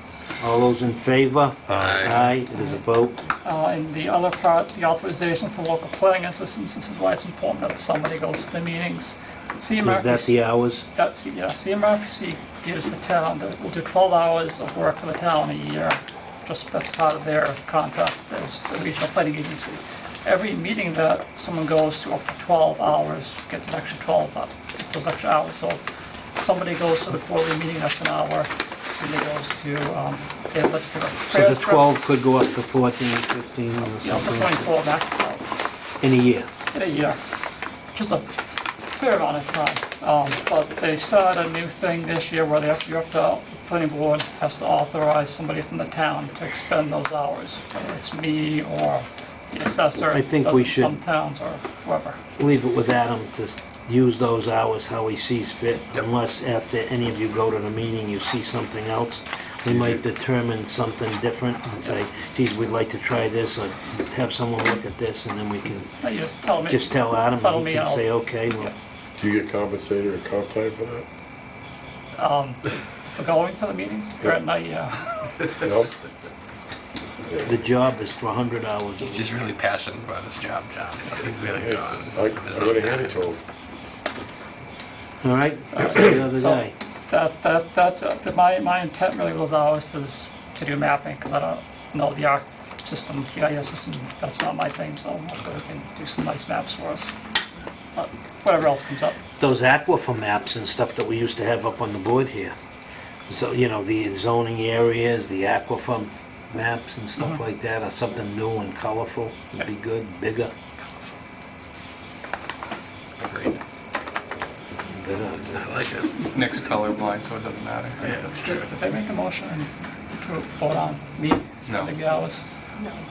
All those in favor? Aye, it is a vote. Uh, And the other part, the authorization for local planning assistance, this is why it's important that somebody goes to the meetings. Is that the hours? That's, yeah, CMRPC gives the town, the- will do 12 hours of work for the town a year, just that's part of their contract as the regional planning agency. Every meeting that someone goes to up to 12 hours gets an extra 12, hou- gets those extra hours. So if somebody goes to the quarterly meeting, that's an hour, somebody goes to, um, their legislative So affairs the 12 group, could go up to 14, 15 or you know, for something 24 max, so in a year. in a year, just a fair amount of time. Um, But they started a new thing this year where they have, you have to, the planning board has to authorize somebody from the town to expend those hours, whether it's me or the assessor. I think we does it in should- Some towns or whoever. Leave it with Adam to s- use those hours how he sees fit, unless after any of you go to the meeting, you see something else. We might determine something different and say, geez, we'd like to try this, or have someone look at this, and then we can Now, you just tell me. just tell Adam, Follow and he me can out. say, okay, well, Do you get compensated or comp time for that? um, For going to the meetings, Brett and I, yeah. Nope. the job is for 100 hours a He's week. just really passionate about his job, John, so he's really gone. him. All right, that's the other So- day. That, that, that's, uh, but my, my intent really was always to, s- to do mapping, because I don't know the arc system, GIS system, that's not my thing, so hopefully we can do some nice maps for us. But Whatever else comes up. those aquifer maps and stuff that we used to have up on the board here. So, you know, the zoning areas, the aquifer maps and stuff like that, or something new and colorful would be good, bigger, Agreed. better. I like it. Nick's colorblind, so it doesn't matter. Yeah, that's true. Did they make a motion to vote on me spending the hours? No.